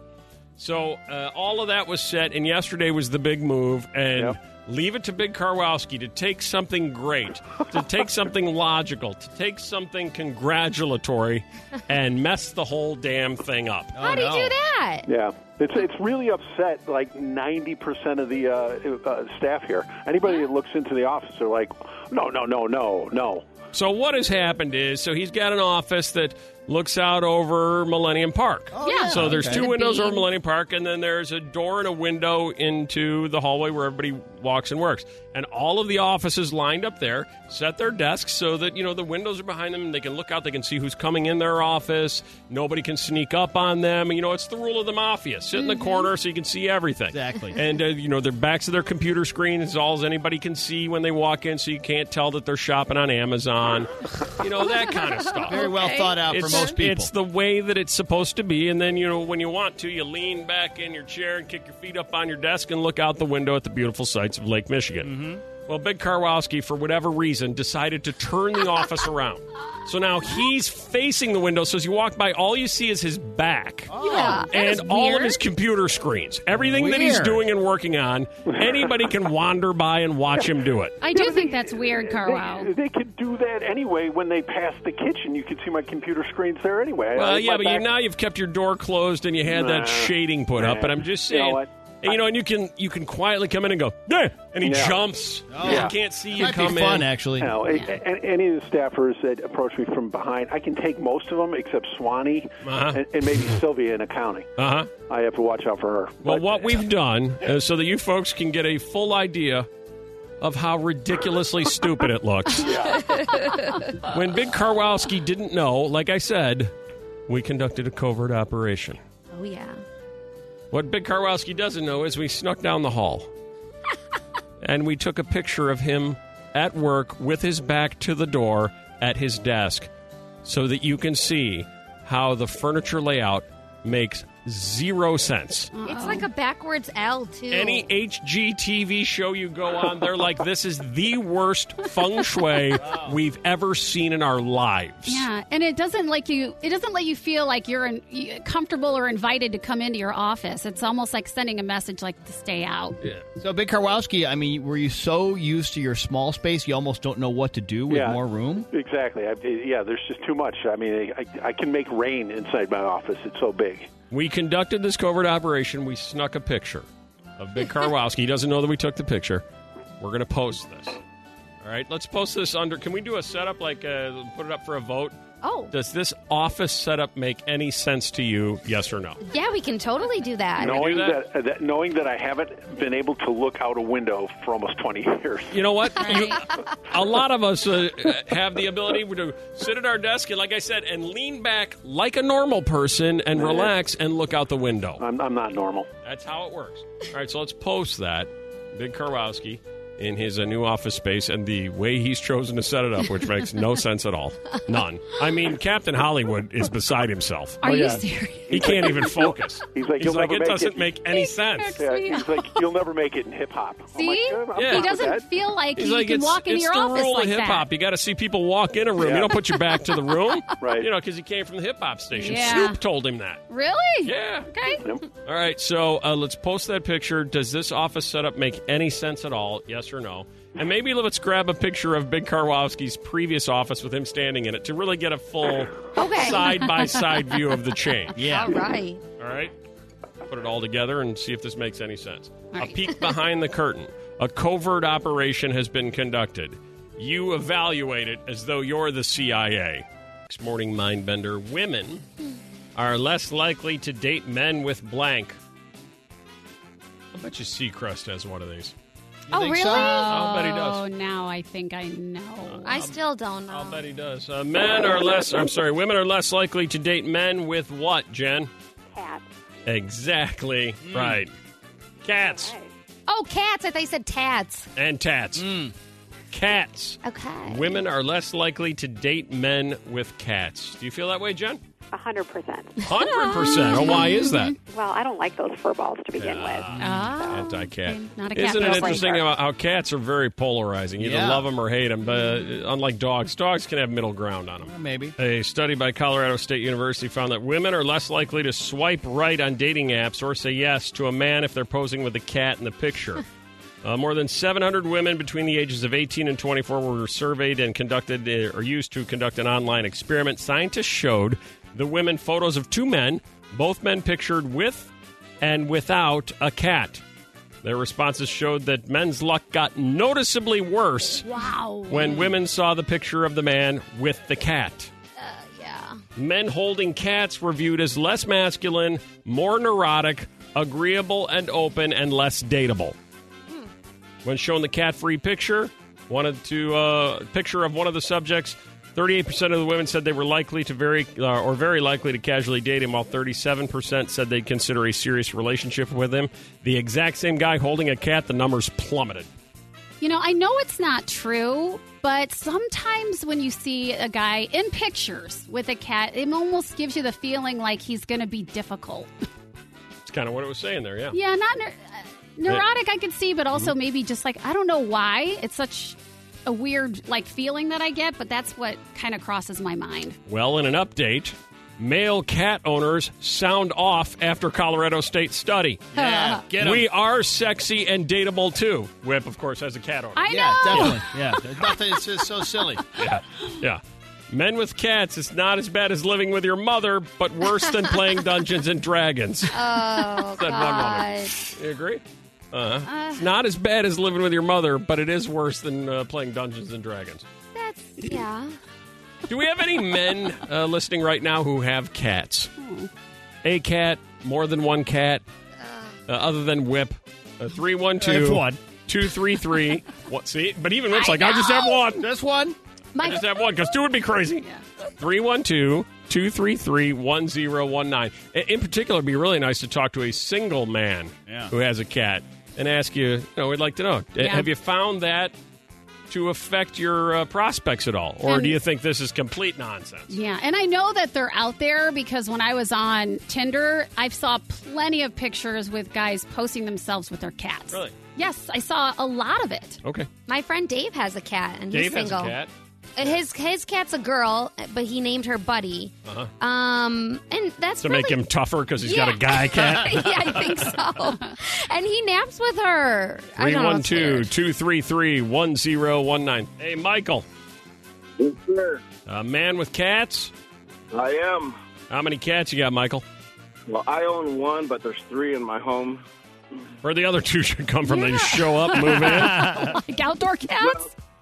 So uh, all of that was set, and yesterday was the big move. And leave it to Big Karwowski to take something great, to take something logical, to take something congratulatory, and mess the whole damn thing up. How do you do that? Yeah, it's it's really upset like ninety percent of the uh, uh, staff here. Anybody that looks into the office are like, no, no, no, no, no. So what has happened is, so he's got an office that looks out over Millennium Park. Oh, yeah. So there's Okay. two The windows over beam. Millennium Park, and then there's a door and a window into the hallway where everybody walks and works. And all of the offices lined up there set their desks so that you know the windows are behind them. They can look out. They can see who's coming in their office. Nobody can sneak up on them. You know, it's the rule of the mafia: sit in the corner so you can see everything. Exactly. And uh, you know, their backs of their computer screen is all as anybody can see when they walk in, so you can't tell that they're shopping on Amazon. you know that kind of stuff. Very well Okay. thought out for It's- most people. It's the way that it's supposed to be, and then you know when you want to, you lean back in your chair and kick your feet up on your desk and look out the window at the beautiful sights of Lake Michigan. Mm-hmm. Well, Big Karwowski, for whatever reason, decided to turn the office around. So now he's facing the window. So as you walk by, all you see is his back Yeah. and all of his computer screens. Everything that he's Weird. doing and working on, anybody can wander by and watch him do it. I do think that's weird, Carwow. They, they could do that anyway when they pass the kitchen. You could see my computer screens there anyway. Well, I- yeah, my but back- you, now you've kept your door closed and you had Nah. that shading put up. Nah. But I'm just You know saying, what? and, you know, and you can you can quietly come in and go, yeah, and he Yeah. jumps. Oh. He Yeah. can't see you Might be come fun, in. actually. You know, a- a- any of the staffers that approach me from behind, I can take most of them except Swanee Uh-huh. and, and maybe Sylvia in accounting. Uh huh. I have to watch out for her. Well, what we've done uh, so that you folks can get a full idea of how ridiculously stupid it looks. When Big Karwowski didn't know, like I said, we conducted a covert operation. Oh yeah. What Big Karwowski doesn't know is we snuck down the hall and we took a picture of him at work with his back to the door at his desk so that you can see how the furniture layout makes zero sense. It's like a backwards L too. Any HGTV show you go on, they're like, this is the worst feng shui we've ever seen in our lives. Yeah, and it doesn't like you. It doesn't let you feel like you're in, you- comfortable or invited to come into your office. It's almost like sending a message like to stay out. So, Big Karwowski, I mean, were you so used to your small space you almost don't know what to do with Yeah. more room? Exactly. I, yeah, there's just too much. I mean, I, I can make rain inside my office. It's so big. We conducted this covert operation. We snuck a picture of Big Karwowski. He doesn't know that we took the picture. We're going to post this. All right, let's post this under. Can we do a setup like uh, put it up for a vote? Oh. Does this office setup make any sense to you? Yes or no? Yeah, we can totally do that. knowing that? That, knowing that I haven't been able to look out a window for almost 20 years. You know what? You, a lot of us uh, have the ability to sit at our desk and, like I said, and lean back like a normal person and relax and look out the window. I'm, I'm not normal. That's how it works. All right, so let's post that. Big Karwowski in his uh, new office space and the way he's chosen to set it up, which makes no sense at all. None. I mean, Captain Hollywood is beside himself. Are Oh, you yeah. serious? He can't even focus. He's like, He's "You'll like, never it make doesn't it." make any sense. Yeah, he's like, you'll never make it in hip hop. See, Oh I'm Yeah. he fine with doesn't that. feel like He's you like, can it's, walk into it's your the office rule like of hip that. hop. You got to see people walk in a room. Yeah. You don't put your back to the room. Right. You know, because he came from the hip hop station. Yeah. Snoop told him that. Really? Yeah. Okay. All right, so uh, let's post that picture. Does this office setup make any sense at all? Yes or no? And maybe let's grab a picture of Big Karwowski's previous office with him standing in it to really get a full Okay. side by side view of the change. All right. All right. Put it all together and see if this makes any sense. A peek behind the curtain. A covert operation has been conducted. You evaluate it as though you're the CIA. Next morning, Mindbender women are less likely to date men with blank. I bet you Seacrest has one of these. oh, think really? so? I'll bet he does. Oh, now I think I know. I still don't know. Um, I'll bet he does. Uh, men are less, I'm sorry, women are less likely to date men with what, Jen? Cat. Exactly right. Cats Oh, cats. I thought you said tats. and tats. Mm. Cats. Okay. Women are less likely to date men with cats. Do you feel that way, Jen? 100%. 100%. Oh, why is that? Well, I don't like those fur balls to begin with. Anti cat. Oh, not a cat Isn't it person. interesting how, how cats are very polarizing? You either Yeah. love them or hate them, but uh, unlike dogs, dogs can have middle ground on them. Maybe. A study by Colorado State University found that women are less likely to swipe right on dating apps or say yes to a man if they're posing with a cat in the picture. Uh, more than 700 women between the ages of 18 and 24 were surveyed and conducted uh, or used to conduct an online experiment. Scientists showed the women photos of two men, both men pictured with and without a cat. Their responses showed that men's luck got noticeably worse Wow. when women saw the picture of the man with the cat. Yeah. Men holding cats were viewed as less masculine, more neurotic, agreeable and open, and less dateable. When shown the cat-free picture, wanted to uh, picture of one of the subjects. Thirty-eight percent of the women said they were likely to very uh, or very likely to casually date him, while thirty-seven percent said they'd consider a serious relationship with him. The exact same guy holding a cat, the numbers plummeted. You know, I know it's not true, but sometimes when you see a guy in pictures with a cat, it almost gives you the feeling like he's going to be difficult. It's kind of what it was saying there, yeah. Yeah, not neur- uh, neurotic, I could see, but also Mm-hmm. maybe just like, I don't know why. It's such a weird, like, feeling that I get, but that's what kind of crosses my mind. Well, in an update, male cat owners sound off after Colorado State study. Yeah, get 'em. We are sexy and dateable too. Whip, of course, has a cat owner. I yeah, know. definitely. Yeah, There's nothing. It's just so silly. Yeah, yeah. Men with cats is not as bad as living with your mother, but worse than playing Dungeons and Dragons. Oh, Said one woman. God. You agree? Uh-huh. It's not as bad as living with your mother, but it is worse than uh, playing Dungeons and Dragons. That's, yeah. Do we have any men uh, listening right now who have cats? A cat, more than one cat, uh, other than Whip. Uh, 312 I have one. 233. What, see? But even Whip's I like, I just have know! one. Just one. I just have one because two would be crazy. 312 233 1019. In particular, it'd be really nice to talk to a single man Yeah. who has a cat and ask you, you know, we'd like to know, Yeah. have you found that to affect your uh, prospects at all? Or Um, And- do you think this is complete nonsense? Yeah, and I know that they're out there because when I was on Tinder, I saw plenty of pictures with guys posting themselves with their cats. Really? Yes, I saw a lot of it. Okay. My friend Dave has a cat, and Dave he's single. has a cat. Uh, His his cat's a girl, but he named her Buddy. Uh-huh. Um, and that's To really, make him tougher because he's got Yeah. a guy cat. yeah, I think so. And he naps with her. I don't know, it's weird. 312 233 1019. Hey, Michael, Yes, sir. a man with cats. I am. How many cats you got, Michael? Well, I own one, but there's three in my home. Where the other two should come from? They just show up, move in. like outdoor cats?